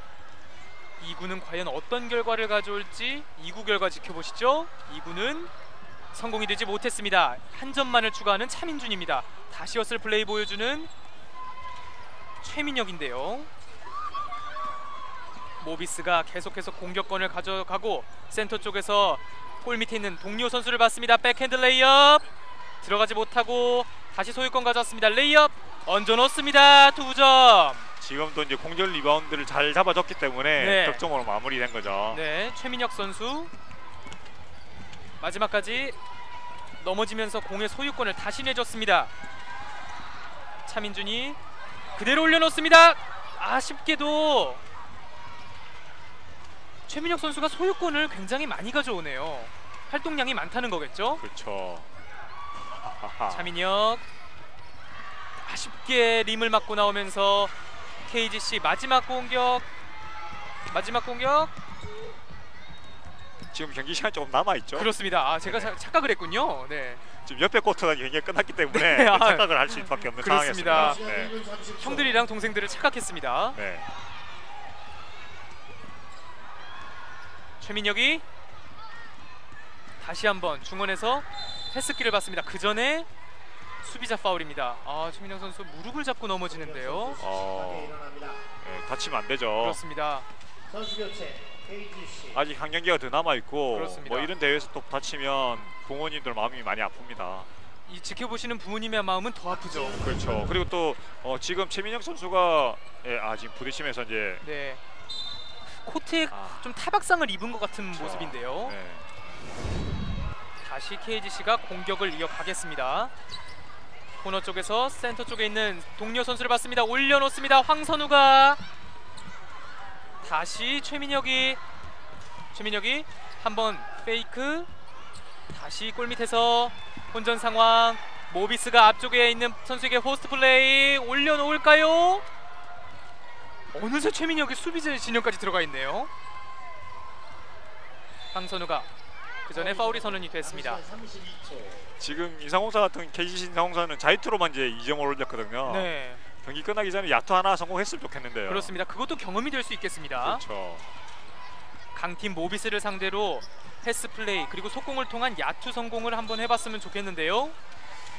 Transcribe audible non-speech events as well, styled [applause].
2구는 과연 어떤 결과를 가져올지 2구 결과 지켜보시죠. 2구는 성공이 되지 못했습니다. 한 점만을 추가하는 차민준입니다. 다시 헛을 플레이 보여주는 최민혁인데요. 모비스가 계속해서 공격권을 가져가고 센터 쪽에서 골 밑에 있는 동료 선수를 봤습니다. 백핸드 레이업 들어가지 못하고 다시 소유권 가져왔습니다. 레이업 얹어 놓습니다. 두 점. 지금 또 이제 공격 리바운드를 잘 잡아줬기 때문에 네. 득점으로 마무리된 거죠. 네, 최민혁 선수 마지막까지 넘어지면서 공의 소유권을 다시 내줬습니다. 차민준이 그대로 올려놓습니다. 아쉽게도 최민혁 선수가 소유권을 굉장히 많이 가져오네요. 활동량이 많다는 거겠죠? 그렇죠. 차민혁 아쉽게 림을 맞고 나오면서 KGC 마지막 공격 마지막 공격 지금 경기 시간 조금 남아 있죠. 그렇습니다. 아, 제가 네. 자- 착각을 했군요. 네. 지금 옆에 코트가 경기가 끝났기 때문에 [laughs] 네, 아, 착각을 할 수밖에 없는 그렇습니다. 상황이었습니다. 네. 형들이랑 동생들을 착각했습니다. 네. 최민혁이 다시 한번 중원에서 패스키를 받습니다. 그 전에 수비자 파울입니다. 아, 최민혁 선수 무릎을 잡고 넘어지는데요. 어, 네, 다치면 안 되죠. 그렇습니다. 선수 교체 KGC 아직 한 경기가 더 남아 있고 그렇습니다. 뭐 이런 대회에서 또 다치면 부모님들 마음이 많이 아픕니다. 이 지켜보시는 부모님의 마음은 더 아프죠. 그렇죠. 그리고 또 어, 지금 최민혁 선수가 예, 아 지금 부딪히면서 이제 네. 코트에 아, 좀 타박상을 입은 것 같은 그렇죠. 모습인데요. 네. 다시 KGC가 공격을 이어가겠습니다. 코너 쪽에서 센터 쪽에 있는 동료 선수를 봤습니다. 올려놓습니다. 황선우가 다시 최민혁이 최민혁이 한번 페이크 다시 골 밑에서 혼전 상황 모비스가 앞쪽에 있는 선수에게 호스트 플레이 올려놓을까요? 어느새 최민혁이 수비자 진영까지 들어가 있네요. 황선우가 그 전에 파울이 선언이 됐습니다. 32초 지금 이상공사 같은 KGC 이상공사는 자유투로만 이제 2점을 올렸거든요. 네. 경기 끝나기 전에 야투 하나 성공했으면 좋겠는데요. 그렇습니다. 그것도 경험이 될 수 있겠습니다. 그렇죠. 강팀 모비스를 상대로 패스 플레이 그리고 속공을 통한 야투 성공을 한번 해봤으면 좋겠는데요.